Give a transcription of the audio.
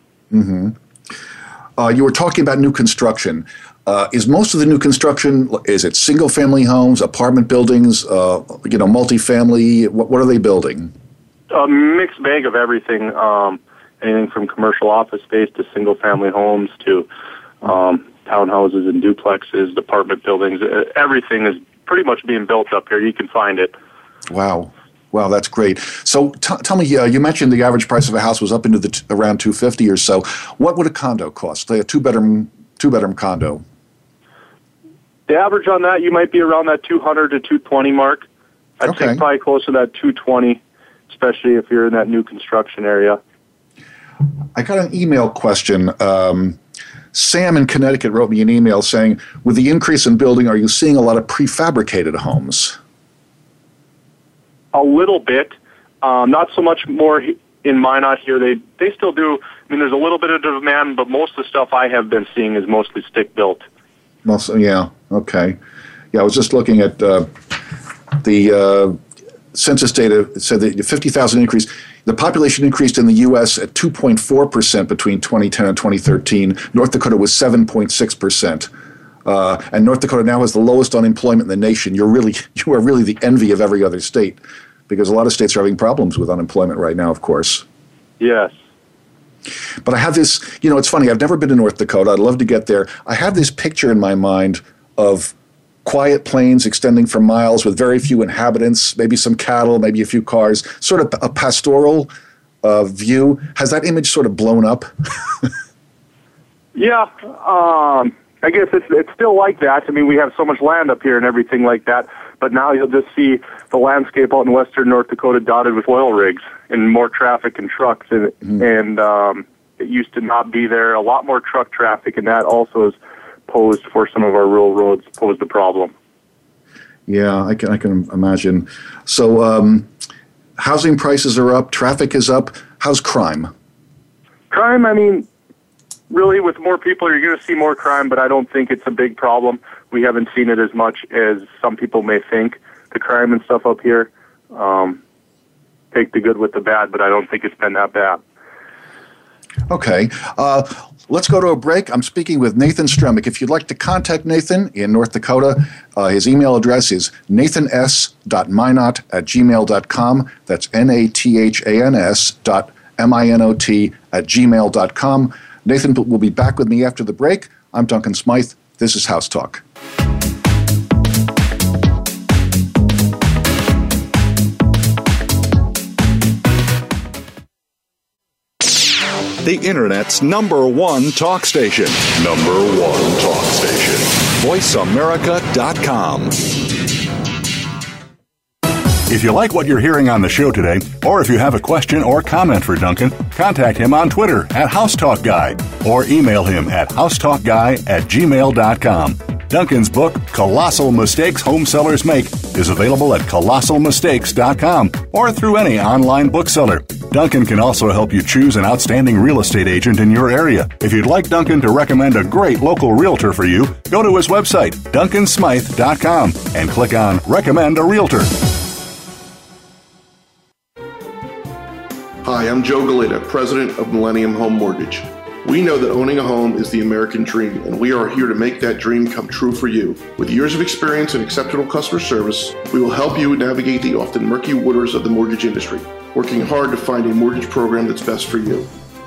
Mm-hmm. Uh, you were talking about new construction. Uh, is most of the new construction is it single family homes, apartment buildings, uh, you know, multifamily? What, what are they building? A mixed bag of everything. Um, anything from commercial office space to single family homes to um, townhouses and duplexes, apartment buildings. Uh, everything is pretty much being built up here. You can find it. Wow. Wow, that's great. So t- tell me, uh, you mentioned the average price of a house was up into the t- around two fifty or so. What would a condo cost? A two bedroom two bedroom condo. The average on that, you might be around that two hundred to two twenty mark. I'd Okay. say probably closer to that two twenty, especially if you're in that new construction area. I got an email question. Um, Sam in Connecticut wrote me an email saying, with the increase in building, are you seeing a lot of prefabricated homes? A little bit, um, not so much more in Minot here. They they still do. I mean, there's a little bit of demand, but most of the stuff I have been seeing is mostly stick built. Most, yeah, okay. Yeah, I was just looking at uh, the uh, census data. It said that the 50,000 increase. The population increased in the U.S. at 2.4% between 2010 and 2013. North Dakota was 7.6%. Uh, and North Dakota now has the lowest unemployment in the nation. You're really, you are really the envy of every other state because a lot of states are having problems with unemployment right now, of course. Yes. But I have this, you know, it's funny. I've never been to North Dakota. I'd love to get there. I have this picture in my mind of quiet plains extending for miles with very few inhabitants, maybe some cattle, maybe a few cars, sort of a pastoral uh, view. Has that image sort of blown up? Yeah, um, I guess it's it's still like that. I mean, we have so much land up here and everything like that, but now you'll just see the landscape out in western North Dakota dotted with oil rigs and more traffic and trucks, and and um, it used to not be there. A lot more truck traffic, and that also has posed for some of our rural roads posed a problem. Yeah, I can, I can imagine. So, um, housing prices are up, traffic is up. How's crime? Crime, I mean, really, with more people, you're going to see more crime, but I don't think it's a big problem. We haven't seen it as much as some people may think. The crime and stuff up here, um, take the good with the bad, but I don't think it's been that bad. Okay. Uh, let's go to a break. I'm speaking with Nathan Stremick. If you'd like to contact Nathan in North Dakota, uh, his email address is nathans.minot at gmail.com. That's N A T H A N S dot M I N O T at gmail.com. Nathan will be back with me after the break. I'm Duncan Smythe. This is House Talk. The Internet's number one talk station. Number one talk station. VoiceAmerica.com. If you like what you're hearing on the show today, or if you have a question or comment for Duncan, contact him on Twitter at HouseTalkGuy or email him at housetalkguy at gmail.com. Duncan's book, Colossal Mistakes Home Sellers Make, is available at colossalmistakes.com or through any online bookseller. Duncan can also help you choose an outstanding real estate agent in your area. If you'd like Duncan to recommend a great local realtor for you, go to his website, duncansmythe.com, and click on Recommend a Realtor. Hi, I'm Joe Galita, president of Millennium Home Mortgage. We know that owning a home is the American dream, and we are here to make that dream come true for you. With years of experience and exceptional customer service, we will help you navigate the often murky waters of the mortgage industry, working hard to find a mortgage program that's best for you.